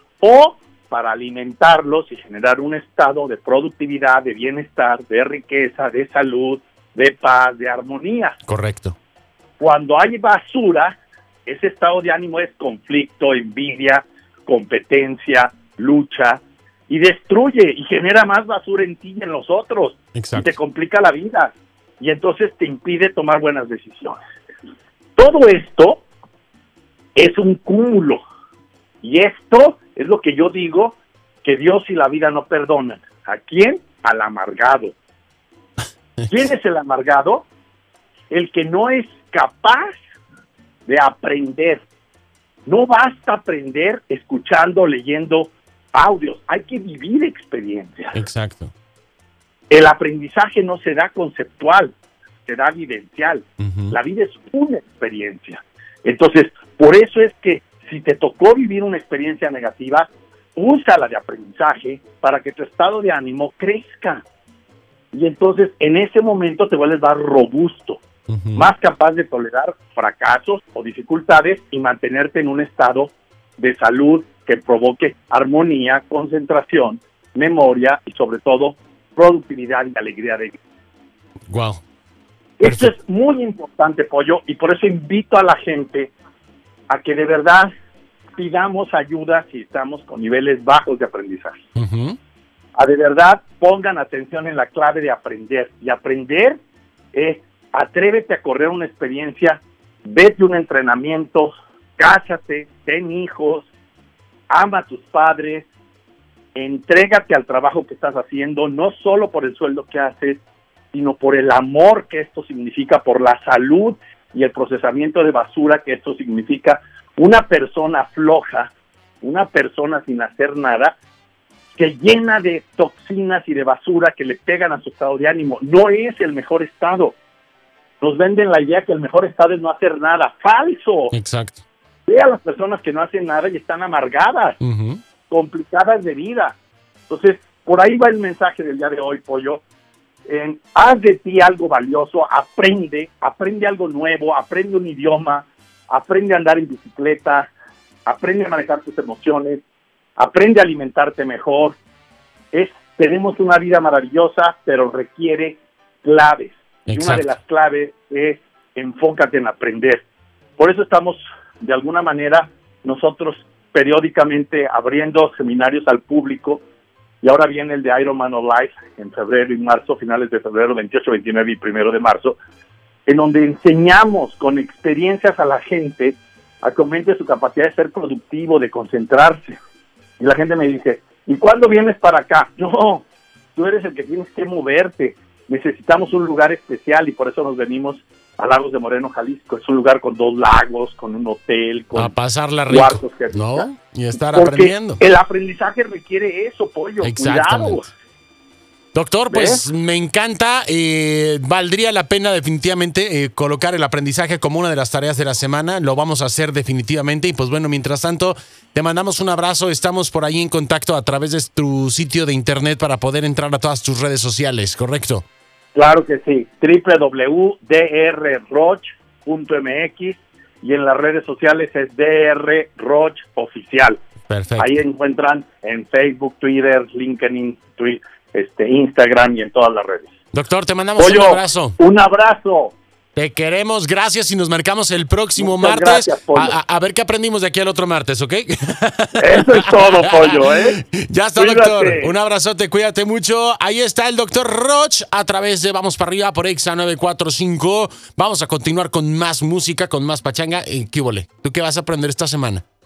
o para alimentarlos y generar un estado de productividad, de bienestar, de riqueza, de salud, de paz, de armonía. Correcto. Cuando hay basura, ese estado de ánimo es conflicto, envidia, competencia, lucha, y destruye y genera más basura en ti y en los otros. Exacto. Y te complica la vida. Y entonces te impide tomar buenas decisiones. Todo esto es un cúmulo. Y esto es lo que yo digo que Dios y la vida no perdonan. ¿A quién? Al amargado. ¿Quién es el amargado? El que no es capaz de aprender. No basta aprender escuchando, leyendo audios, hay que vivir experiencias. Exacto. El aprendizaje no se da conceptual, se da vivencial. La vida es una experiencia. Entonces, por eso es que si te tocó vivir una experiencia negativa, úsala de aprendizaje para que tu estado de ánimo crezca. Y entonces en ese momento te vuelves más robusto, más capaz de tolerar fracasos o dificultades y mantenerte en un estado de salud que provoque armonía, concentración, memoria y sobre todo productividad y alegría de vida. Wow. Esto es muy importante, Pollo, y por eso invito a la gente a que de verdad pidamos ayuda si estamos con niveles bajos de aprendizaje. A de verdad pongan atención en la clave de aprender. Y aprender es atrévete a correr una experiencia, vete un entrenamiento, cásate, ten hijos, ama a tus padres, entrégate al trabajo que estás haciendo, no solo por el sueldo que haces, sino por el amor que esto significa, por la salud y el procesamiento de basura que esto significa. Una persona floja, una persona sin hacer nada, que llena de toxinas y de basura que le pegan a su estado de ánimo, no es el mejor estado. Nos venden la idea que el mejor estado es no hacer nada. Falso. Exacto. Ve a las personas que no hacen nada y están amargadas, complicadas de vida. Entonces, por ahí va el mensaje del día de hoy, Pollo. haz de ti algo valioso, aprende, aprende algo nuevo, aprende un idioma, aprende a andar en bicicleta, aprende a manejar tus emociones, aprende a alimentarte mejor. Es, tenemos una vida maravillosa, pero requiere claves. Y una de las claves es enfócate en aprender. Por eso estamos de alguna manera nosotros periódicamente abriendo seminarios al público y ahora viene el de Ironman of Life en febrero y marzo, finales de febrero 28, 29 y primero de marzo, en donde enseñamos con experiencias a la gente a que aumente su capacidad de ser productivo, de concentrarse. Y la gente me dice, ¿y cuándo vienes para acá? No, tú eres el que tienes que moverte. Necesitamos un lugar especial y por eso nos venimos a Lagos de Moreno, Jalisco. Es un lugar con dos lagos, con un hotel, con a pasarla rico, ¿no? Y estar aprendiendo. El aprendizaje requiere eso, pollo. Cuidado. Doctor, pues me encanta. Eh, valdría la pena definitivamente eh, colocar el aprendizaje como una de las tareas de la semana. Lo vamos a hacer definitivamente. Y pues bueno, mientras tanto, te mandamos un abrazo. Estamos por ahí en contacto a través de tu sitio de internet para poder entrar a todas tus redes sociales, ¿correcto? Claro que sí. www.drroch.mx y en las redes sociales es drroch oficial. Perfecto. Ahí encuentran en Facebook, Twitter, LinkedIn, Twitter este, Instagram y en todas las redes. Doctor, te mandamos un abrazo. Un abrazo. Te queremos, gracias y nos marcamos el próximo martes. a, ver qué aprendimos de aquí al otro martes, ¿ok? Eso es todo, Pollo, ¿eh? Ya está, doctor. Un abrazote, cuídate mucho. Ahí está el doctor Roch a través de Vamos para arriba por Exa 945. Vamos a continuar con más música, con más pachanga. ¿Y qué vole? ¿Tú qué vas a aprender esta semana?